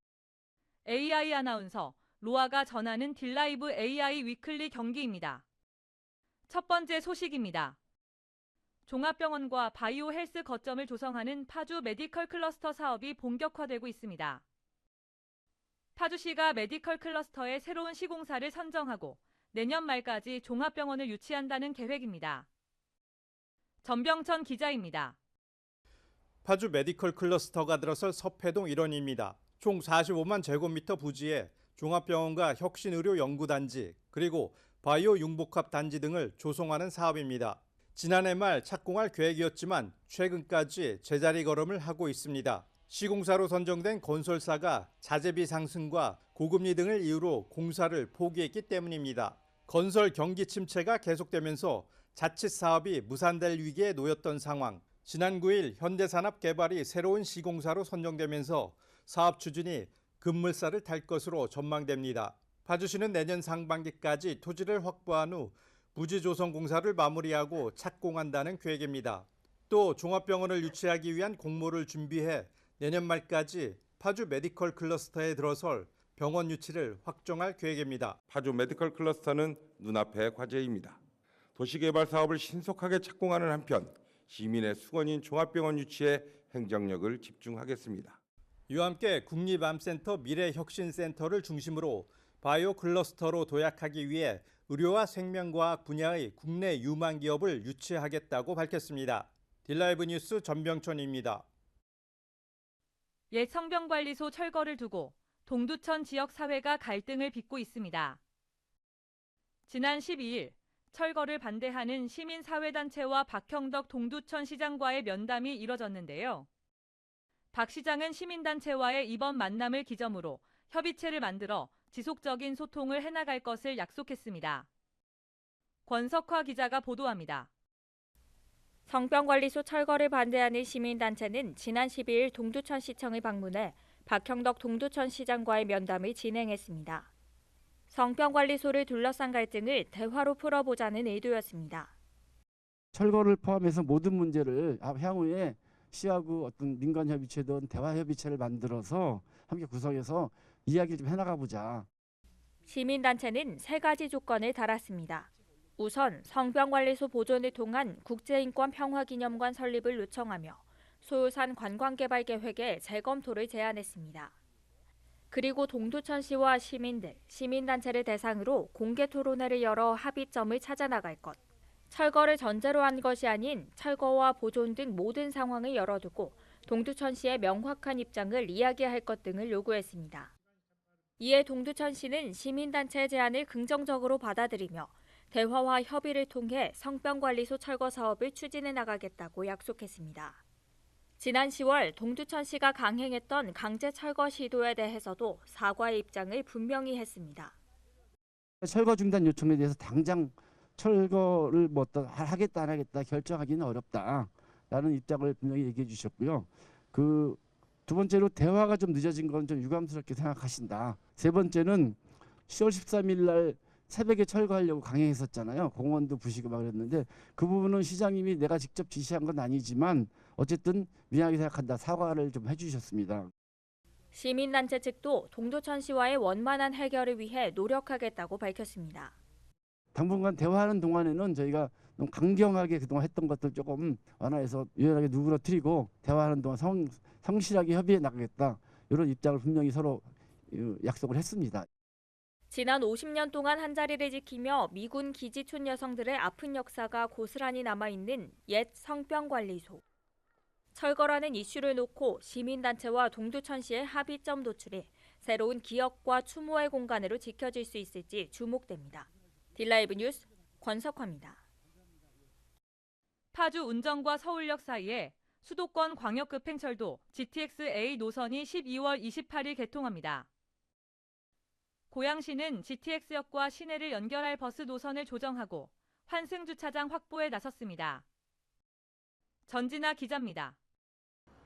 AI 아나운서 로아가 전하는 딜라이브 AI 위클리 경기입니다. 첫 번째 소식입니다. 종합병원과 바이오 헬스 거점을 조성하는 파주 메디컬 클러스터 사업이 본격화되고 있습니다. 파주시가 메디컬 클러스터의 새로운 시공사를 선정하고 내년 말까지 종합병원을 유치한다는 계획입니다. 전병천 기자입니다. 파주 메디컬 클러스터가 들어설 서패동 일원입니다. 총 45만 제곱미터 부지에 종합병원과 혁신의료연구단지 그리고 바이오 융복합 단지 등을 조성하는 사업입니다. 지난해 말 착공할 계획이었지만 최근까지 제자리 걸음을 하고 있습니다. 시공사로 선정된 건설사가 자재비 상승과 고금리 등을 이유로 공사를 포기했기 때문입니다. 건설 경기 침체가 계속되면서 자칫 사업이 무산될 위기에 놓였던 상황. 지난 9일 현대산업개발이 새로운 시공사로 선정되면서 사업 추진이 급물살을 탈 것으로 전망됩니다. 파주시는 내년 상반기까지 토지를 확보한 후 부지 조성 공사를 마무리하고 착공한다는 계획입니다. 또 종합병원을 유치하기 위한 공모를 준비해 내년 말까지 파주 메디컬 클러스터에 들어설 병원 유치를 확정할 계획입니다. 파주 메디컬 클러스터는 눈앞의 과제입니다. 도시개발 사업을 신속하게 착공하는 한편 시민의 수건인 종합병원 유치에 행정력을 집중하겠습니다. 이와 함께 국립암센터 미래혁신센터를 중심으로 바이오 클러스터로 도약하기 위해 의료와 생명과학 분야의 국내 유망 기업을 유치하겠다고 밝혔습니다. 딜라이브 뉴스 전병천입니다. 옛 성병관리소 철거를 두고 동두천 지역 사회가 갈등을 빚고 있습니다. 지난 12일 철거를 반대하는 시민사회단체와 박형덕 동두천 시장과의 면담이 이뤄졌는데요. 박 시장은 시민단체와의 이번 만남을 기점으로 협의체를 만들어 지속적인 소통을 해나갈 것을 약속했습니다. 권석화 기자가 보도합니다. 성병관리소 철거를 반대하는 시민단체는 지난 12일 동두천시청을 방문해 박형덕 동두천시장과의 면담을 진행했습니다. 성병관리소를 둘러싼 갈등을 대화로 풀어보자는 의도였습니다. 철거를 포함해서 모든 문제를 아, 향후에 시하고 어떤 민간 협의체든 대화 협의체를 만들어서 함께 구성해서 이야기를 좀 해나가 보자. 시민단체는 세 가지 조건을 달았습니다. 우선 성병관리소 보존을 통한 국제인권평화기념관 설립을 요청하며 소요산 관광개발 계획의 재검토를 제안했습니다. 그리고 동두천시와 시민들, 시민단체를 대상으로 공개 토론회를 열어 합의점을 찾아 나갈 것. 철거를 전제로 한 것이 아닌 철거와 보존 등 모든 상황을 열어두고 동두천시의 명확한 입장을 이야기할 것 등을 요구했습니다. 이에 동두천시는 시민단체의 제안을 긍정적으로 받아들이며 대화와 협의를 통해 성병관리소 철거 사업을 추진해 나가겠다고 약속했습니다. 지난 10월 동두천시가 강행했던 강제 철거 시도에 대해서도 사과의 입장을 분명히 했습니다. 철거 중단 요청에 대해서 당장 철거를 뭐 하겠다 안 하겠다 결정하기는 어렵다라는 입장을 분명히 얘기해 주셨고요. 그 두 번째로 대화가 좀 늦어진 건 좀 유감스럽게 생각하신다. 세 번째는 10월 13일 날 새벽에 철거하려고 강행했었잖아요. 공원도 부시고 막 그랬는데 그 부분은 시장님이 내가 직접 지시한 건 아니지만 어쨌든 미안하게 생각한다. 사과를 좀 해주셨습니다. 시민단체 측도 동두천시와의 원만한 해결을 위해 노력하겠다고 밝혔습니다. 당분간 대화하는 동안에는 저희가 너무 강경하게 그동안 했던 것들 조금 완화해서 유연하게 누그러뜨리고 대화하는 동안 성, 성실하게 협의해 나가겠다. 이런 입장을 분명히 서로 어, 약속을 했습니다. 지난 50년 동안 한자리를 지키며 미군 기지촌 여성들의 아픈 역사가 고스란히 남아있는 옛 성병관리소. 철거라는 이슈를 놓고 시민단체와 동두천시의 합의점 도출이 새로운 기억과 추모의 공간으로 지켜질 수 있을지 주목됩니다. 딜라이브 뉴스 권석화입니다. 파주 운정과 서울역 사이에 수도권 광역급행철도 GTX-A 노선이 12월 28일 개통합니다. 고양시는 GTX역과 시내를 연결할 버스 노선을 조정하고 환승 주차장 확보에 나섰습니다. 전진아 기자입니다.